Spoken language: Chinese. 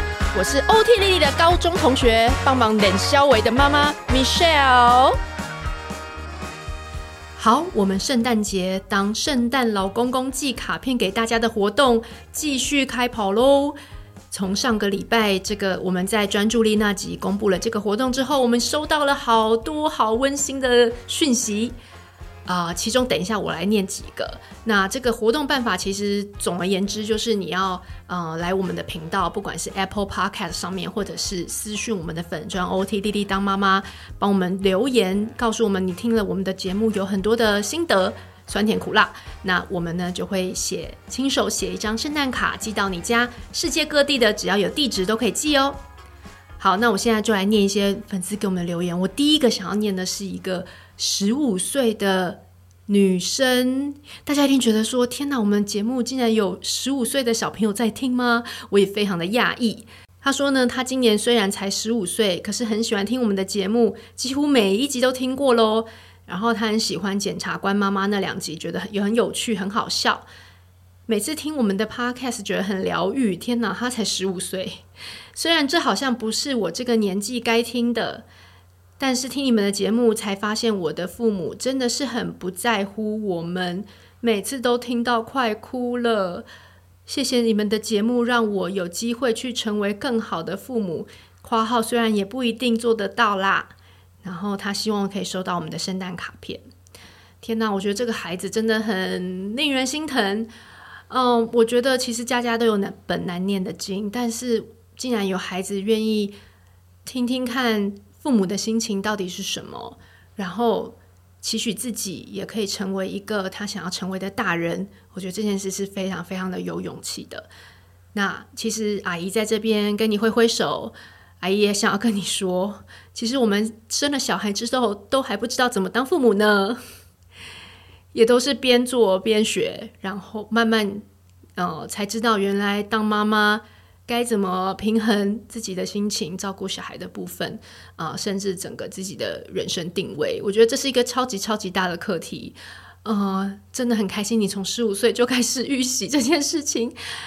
我是 OT 丽丽的高中同学，帮忙冷肖维的妈妈 Michelle。好，我们圣诞节当圣诞老公公寄卡片给大家的活动继续开跑喽！从上个礼拜这个我们在专注力那集公布了这个活动之后，我们收到了好多好温馨的讯息啊、其中等一下我来念几个。那这个活动办法其实总而言之就是你要呃来我们的频道，不管是 Apple Podcast 上面，或者是私讯我们的粉专 OT 弟弟当妈妈，帮我们留言，告诉我们你听了我们的节目有很多的心得。酸甜苦辣，那我们呢就会写亲手写一张圣诞卡寄到你家，世界各地的只要有地址都可以寄哦。好，那我现在就来念一些粉丝给我们的留言。我第一个想要念的是一个十五岁的女生，大家一定觉得说：“天哪，我们节目竟然有十五岁的小朋友在听吗？”我也非常的讶异。她说呢，她今年虽然才十五岁，可是很喜欢听我们的节目，几乎每一集都听过喽。然后她很喜欢检察官妈妈那两集，觉得也很有趣，很好笑。每次听我们的 podcast 觉得很疗愈。天哪，她才十五岁，虽然这好像不是我这个年纪该听的，但是听你们的节目才发现，我的父母真的是很不在乎我们，每次都听到快哭了。谢谢你们的节目，让我有机会去成为更好的父母。括号虽然也不一定做得到啦，然后他希望可以收到我们的圣诞卡片。天哪，我觉得这个孩子真的很令人心疼。嗯，我觉得其实家家都有难本难念的经，但是竟然有孩子愿意听听看父母的心情到底是什么，然后期许自己也可以成为一个他想要成为的大人。我觉得这件事是非常非常的有勇气的。那其实阿姨在这边跟你挥挥手，阿姨也想要跟你说，其实我们生了小孩之后，都还不知道怎么当父母呢，也都是边做边学，然后慢慢呃才知道原来当妈妈该怎么平衡自己的心情，照顾小孩的部分。啊、甚至整个自己的人生定位。我觉得这是一个超级超级大的课题。呃，真的很开心你从十五岁就开始预习这件事情，